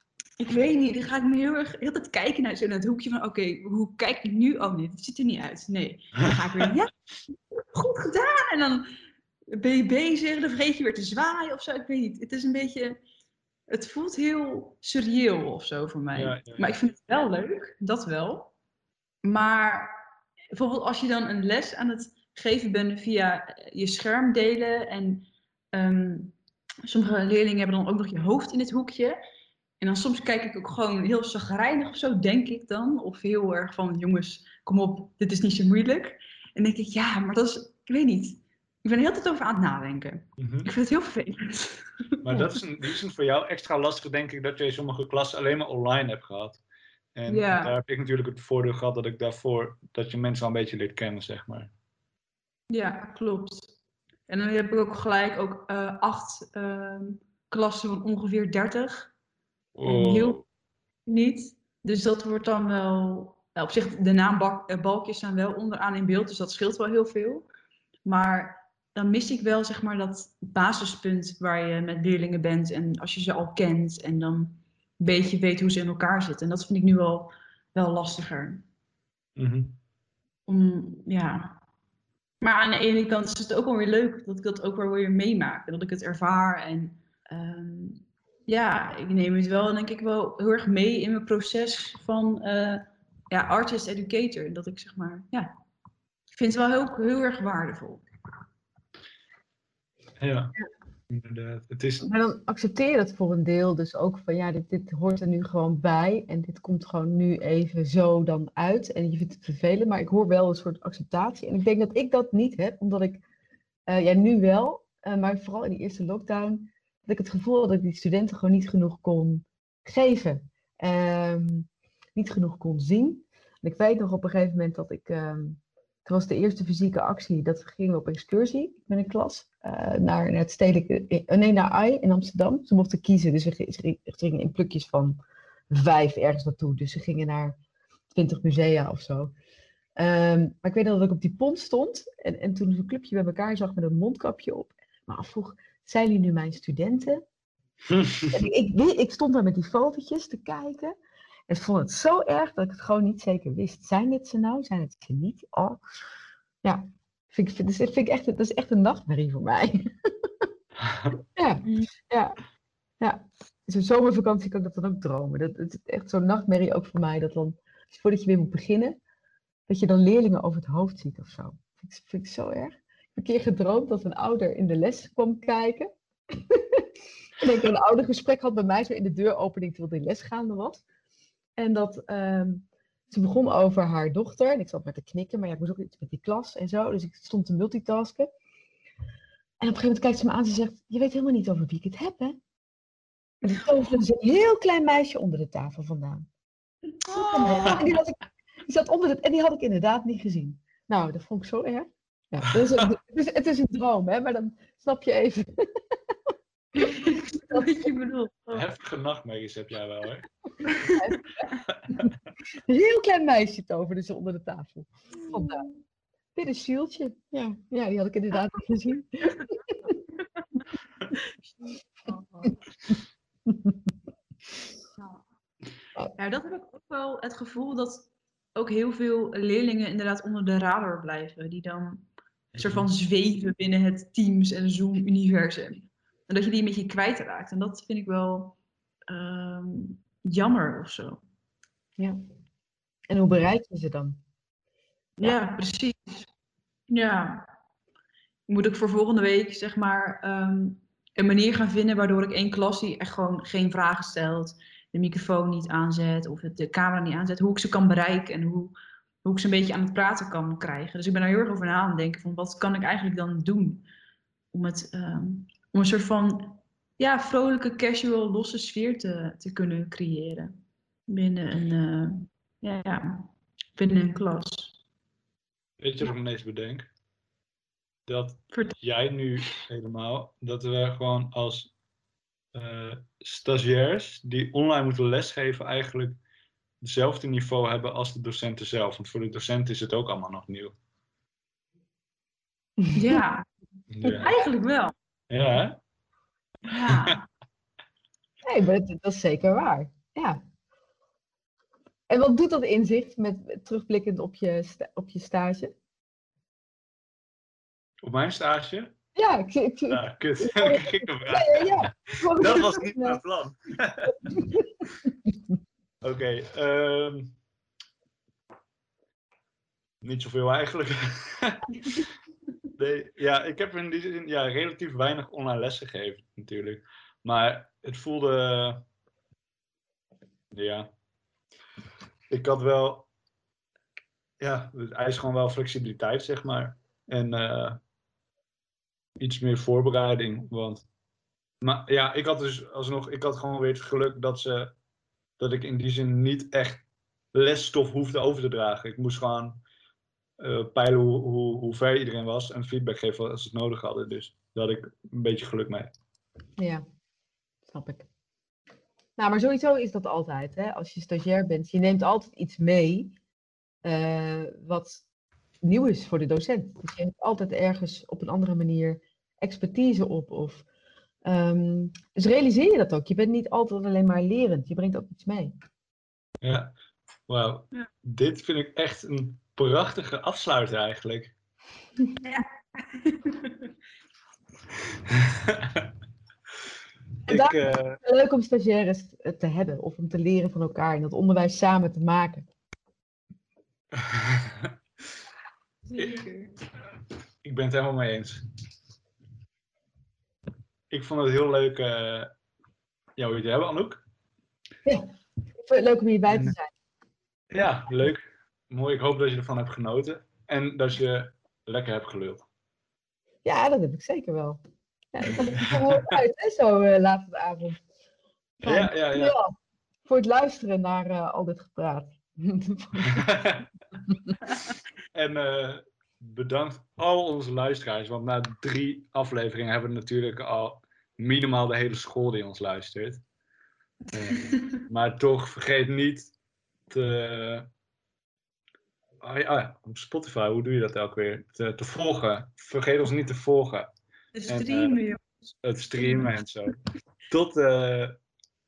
ik weet niet, dan ga ik me heel erg heel de tijd kijken naar, zo naar het hoekje van, oké, hoe kijk ik nu? Oh nee, dat ziet er niet uit. Nee. Dan ga ik weer, ja, goed gedaan. En dan ben je bezig, dan vergeet je weer te zwaaien of zo. Ik weet niet. Het is een beetje, het voelt heel surreëel of zo voor mij. Ja, ja, ja. Maar ik vind het wel leuk, dat wel. Maar bijvoorbeeld als je dan een les aan het geven bent via je scherm delen en ehm, sommige leerlingen hebben dan ook nog je hoofd in het hoekje. En dan soms kijk ik ook gewoon heel zagrijnig of zo, denk ik dan. Of heel erg van, jongens, kom op, dit is niet zo moeilijk. En dan denk ik, ja, maar dat is, ik weet niet. Ik ben er heel tijd over aan het nadenken. Mhm. Ik vind het heel vervelend. Maar dat is in die zin voor jou extra lastig, denk ik, dat je in sommige klassen alleen maar online hebt gehad. En Ja. daar heb ik natuurlijk het voordeel gehad dat ik daarvoor, dat je mensen al een beetje leert kennen, zeg maar. Ja, klopt. En dan heb ik ook gelijk ook eh, acht ehm, klassen van ongeveer 30. Oh, Heel niet. Dus dat wordt dan wel. nou, op zich, de naambalkjes staan wel onderaan in beeld, dus dat scheelt wel heel veel. Maar dan mis ik wel zeg maar dat basispunt waar je met leerlingen bent en als je ze al kent en dan beetje weet hoe ze in elkaar zitten. En dat vind ik nu wel, wel lastiger. mhm. Om, ja. Maar aan de ene kant is het ook wel weer leuk dat ik dat ook wel weer meemaak. En dat ik het ervaar. En ehm, ja, ik neem het wel denk ik wel heel erg mee in mijn proces van eh, ja, artist educator. Dat ik zeg maar, ja, ik vind het wel heel, heel erg waardevol. Ja, Het is, Maar dan accepteer dat voor een deel dus ook van ja, dit, dit hoort er nu gewoon bij en dit komt gewoon nu even zo dan uit en je vindt het vervelend, maar ik hoor wel een soort acceptatie en ik denk dat ik dat niet heb, omdat ik, eh ja nu wel, eh, maar vooral in die eerste lockdown, dat ik het gevoel had dat ik die studenten gewoon niet genoeg kon geven, Ehm, niet genoeg kon zien. En ik weet nog op een gegeven moment dat ik, ehm het was de eerste fysieke actie, dat gingen we op excursie met een klas eh, naar, naar het stedelijke, eh, nee, naar AI in Amsterdam. Ze mochten kiezen, dus ze, gi- ze gi- ze gingen in plukjes van vijf ergens naartoe. Dus ze gingen naar twintig musea of zo. Ehm, maar ik weet dat ik op die pont stond en, en toen zo'n clubje bij elkaar zag met een mondkapje op. Maar afvroeg, zijn jullie nu mijn studenten? En ik, ik, ik stond daar met die fotootjes te kijken. En ik vond het zo erg dat ik het gewoon niet zeker wist. Zijn het ze nou? Zijn het ze niet? Oh. Ja, vind ik, vind, dat vind ik echt, dat is echt een nachtmerrie voor mij. ja, ja, ja. Zo'n zomervakantie kan ik dat dan ook dromen. Dat, het is echt zo'n nachtmerrie ook voor mij. Dat dan, voordat je weer moet beginnen, dat je dan leerlingen over het hoofd ziet of zo. Vind ik, vind ik zo erg. Ik heb een keer gedroomd dat een ouder in de les kwam kijken. en ik een ouder gesprek had bij mij, zo in de deuropening terwijl de les gaande was. En dat, ehm, Ze begon over haar dochter en ik zat maar te knikken, maar ja, ik moest ook iets met die klas en zo. Dus ik stond te multitasken. En op een gegeven moment kijkt ze me aan en ze zegt, je weet helemaal niet over wie ik het heb, hè? En toen toverde ze een heel klein meisje onder de tafel vandaan. En die, had ik, die zat onder het, en die had ik inderdaad niet gezien. Nou, dat vond ik zo erg. Ja, dus het, het, is, het is een droom, hè? Maar dan snap je even. Wat je bedoelt. Heftige nachtmerries heb jij wel, hè? Een heel klein meisje toverde ze onder de tafel. Vandaan. Dit is Sjieltje. Ja, ja, die had ik inderdaad niet gezien. Ja, dat heb ik ook wel het gevoel dat ook heel veel leerlingen inderdaad onder de radar blijven. Die dan een soort van zweven binnen het Teams en Zoom-universum. En dat je die een beetje kwijtraakt. En dat vind ik wel ehm, jammer of zo. Ja. En hoe bereik je ze dan? Ja, precies. Ja. Ik moet ook voor volgende week, zeg maar, ehm, een manier gaan vinden waardoor ik één klas die echt gewoon geen vragen stelt, de microfoon niet aanzet of de camera niet aanzet, hoe ik ze kan bereiken en hoe, hoe ik ze een beetje aan het praten kan krijgen. Dus ik ben daar heel erg over na aan het denken van wat kan ik eigenlijk dan doen om, het, ehm, om een soort van ja, vrolijke, casual, losse sfeer te, te kunnen creëren binnen een, eh, ja, ja, binnen een klas. Weet je wat ik ineens bedenk? Dat Vertel. jij nu helemaal, dat we gewoon als eh, stagiairs die online moeten lesgeven eigenlijk hetzelfde niveau hebben als de docenten zelf. Want voor de docenten is het ook allemaal nog nieuw. Ja, Ja, eigenlijk wel. Ja. Nee, maar dat, dat is zeker waar. Ja. En wat doet dat inzicht met terugblikkend op je, op je stage? Op mijn stage? Ja, ik, ik, ik- Ja, kut. Vraag. ja, ja, ja. Dat was niet mijn plan. Oké, ehm, niet zoveel eigenlijk. Ja, ik heb in die zin ja, relatief weinig online lessen gegeven natuurlijk. Maar het voelde, ja, ik had wel, ja, het eist gewoon wel flexibiliteit zeg maar. En eh, iets meer voorbereiding, want maar ja, ik had dus alsnog, ik had gewoon weer het geluk dat ze, dat ik in die zin niet echt lesstof hoefde over te dragen. Ik moest gewoon eh, peilen hoe, hoe, hoe ver iedereen was en feedback geven als ze het nodig hadden. Dus daar had ik een beetje geluk mee. Ja, snap ik. Nou, maar sowieso is dat altijd, hè? Als je stagiair bent, je neemt altijd iets mee eh, wat nieuw is voor de docent. Dus je hebt altijd ergens op een andere manier expertise op. Of, ehm, dus realiseer je dat ook. Je bent niet altijd alleen maar lerend, je brengt ook iets mee. Ja, wauw. Ja. Dit vind ik echt een prachtige afsluiter eigenlijk. En ik, eh, Leuk om stagiaires te- te hebben of om te leren van elkaar en dat onderwijs samen te maken. Zeker. Ik ben het helemaal mee eens. Ik vond het heel leuk eh jou hier te hebben, Anouk. Ik vind het leuk om hierbij te zijn. Ja, leuk. Mooi. Ik hoop dat je ervan hebt genoten. En dat je lekker hebt geluld. Ja, dat heb ik zeker wel. Ja, ik kom er gewoon uit, hè, zo eh, laat de avond. Ja, ja, ja. Dankjewel Voor het luisteren naar eh, al dit gepraat. en eh, bedankt al onze luisteraars. Want na drie afleveringen hebben we natuurlijk al minimaal de hele school die ons luistert. Maar toch vergeet niet te. Oh ja, op Spotify, hoe doe je dat elke weer? Te, te volgen. Vergeet ons niet te volgen. De En, streamen. Het streamen en zo. Tot eh,